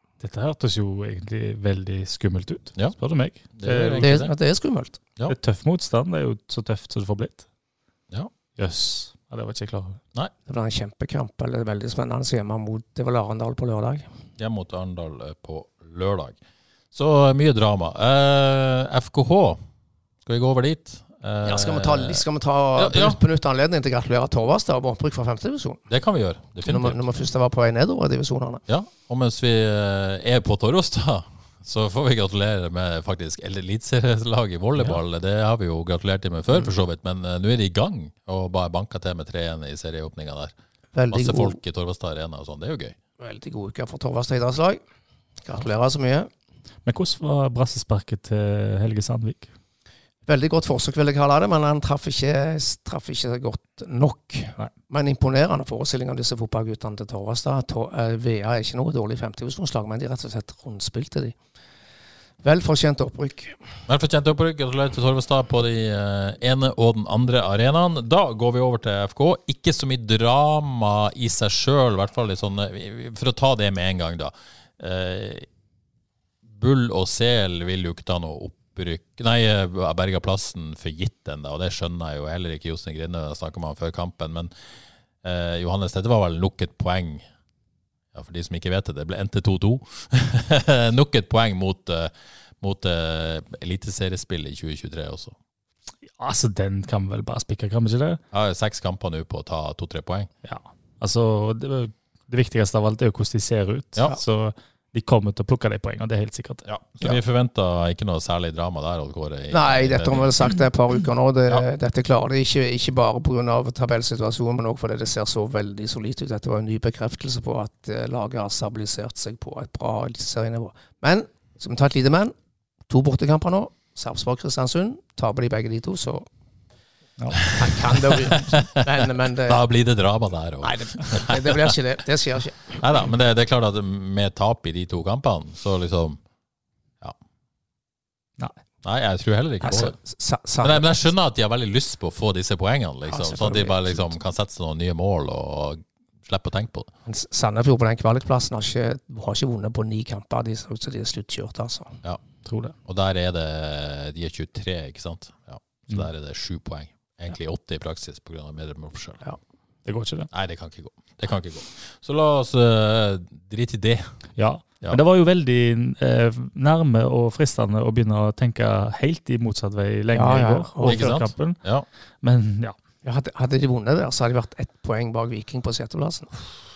Dette hørtes jo egentlig veldig skummelt ut, Ja. spør du meg. Det er Eh, jo Det, ikke er- det er skummelt. Ja. Det er tøff motstand. Det er jo så tøft som det får blitt. Ja. Jøss. Ja, det var ikke jeg klar over. Det blir en kjempekamp. eller det er Veldig spennende hjemme mot det er vel Arendal på lørdag. hjemme mot Arendal eh, på lørdag. Så eh, mye drama. Eh, FKH, skal vi gå over dit? Eh, Ja, skal vi ta, skal vi ta Ja, ja. benytte- benytte anledningen til å gratulere Torvastad med opprykk fra femtedivisjon? Det kan vi gjøre, Når, vi- definitivt. når vi først var på vei nedover i divisjonene. Ja, og mens vi eh, er på Torostad, så får vi gratulere med faktisk eliteserielaget i volleyball. Det har vi jo gratulert dem med før, for så vidt, men eh, nå er de i gang og bare banka til med 3-1 i serieåpninga der. Veldig Masse god, folk i Torvastad Arena og sånn, det er jo gøy. veldig god uke for Torvastad idrettslag. Gratulerer så mye. Men hvordan var brassesparket til Helge Sandvik? Veldig godt forsøk, vil jeg kalle det, men han traff ikke, traff ikke godt nok. Nei. Men imponerende forestilling av disse fotballguttene til Torvastad. Tor- eh, VA er ikke noe dårlig femtedivisjonslag, men de rett og slett rundspilte de. Vel fortjent opprykk. Vel fortjent opprykk. Gratulerer til Torvestad på de eh, ene og den andre arenaen. Da går vi over til FK. Ikke så mye drama i seg sjøl, i hvert fall litt sånn eh, vi- vi- For å ta det med en gang, da. Eh, Bull og sel vil jo ikke ta noe opprykk Nei, eh, berga plassen for gitt ennå, og det skjønner jeg jo heller ikke. Jostein Grinde snakka med han før kampen, men eh, Johannes, dette var vel nok et poeng. Ja, For de som ikke vet det, det ble endte 2-2. nok et poeng mot eh, mot uh, eliteseriespill i 2023 også. Altså, den kan vi vel bare spikke, kan vi ikke det? Jeg har seks kamper nå på å ta to-tre poeng. Ja. Altså, det, det viktigste av alt er jo hvordan de ser ut. Ja. Så de kommer til å plukke de poengene, det er helt sikkert. Så vi forventer ikke noe særlig drama der. Odd Kåre. i- Nei, dette har vi vel sagt det et par uker nå. Det, Ja. Dette klarer de ikke, ikke bare pga. tabellsituasjonen, men òg fordi det ser så veldig solid ut. Dette var en ny bekreftelse på at eh, laget har stabilisert seg på et bra eliteserienivå. Men skal vi ta et lite men? To bortekamper nå. Sarpsborg-Kristiansund. Taper de begge de to, så Ja. kan det jo Men, men det, Da blir det drama der òg. nei, det, det blir ikke det. Det skjer ikke. Nei da, men det, det er klart at med tap i de to kampene, så liksom Ja. Nei. Nei, jeg tror heller ikke på Altså, det. sa, sa, Men jeg, men jeg skjønner at de har veldig lyst på å få disse poengene, Ja, liksom, selvfølgelig. sånn at de bare liksom kan sette seg noen nye mål og slippe å tenke på det. men Sandefjord på den kvalikplassen har ikke, har ikke vunnet på ni kamper. De ser ut som de er sluttkjørt, altså. Tror det. Og der er det De er 23, ikke sant? Ja. Så Mm. der er det sju poeng. Egentlig åtte i praksis pga. bedre målforskjell. Det går ikke, det. Nei, det kan ikke gå. Det kan ikke gå. Så la oss eh, drite i det. Ja. Ja. Men det var jo veldig eh, nærme og fristende å begynne å tenke helt i motsatt vei lenge Ja, ja. i går. Og Ikke før sant? kampen. Ja. Men ja. Ja, hadde, hadde de vunnet der, så hadde de vært ett poeng bak Viking på sjetteplassen.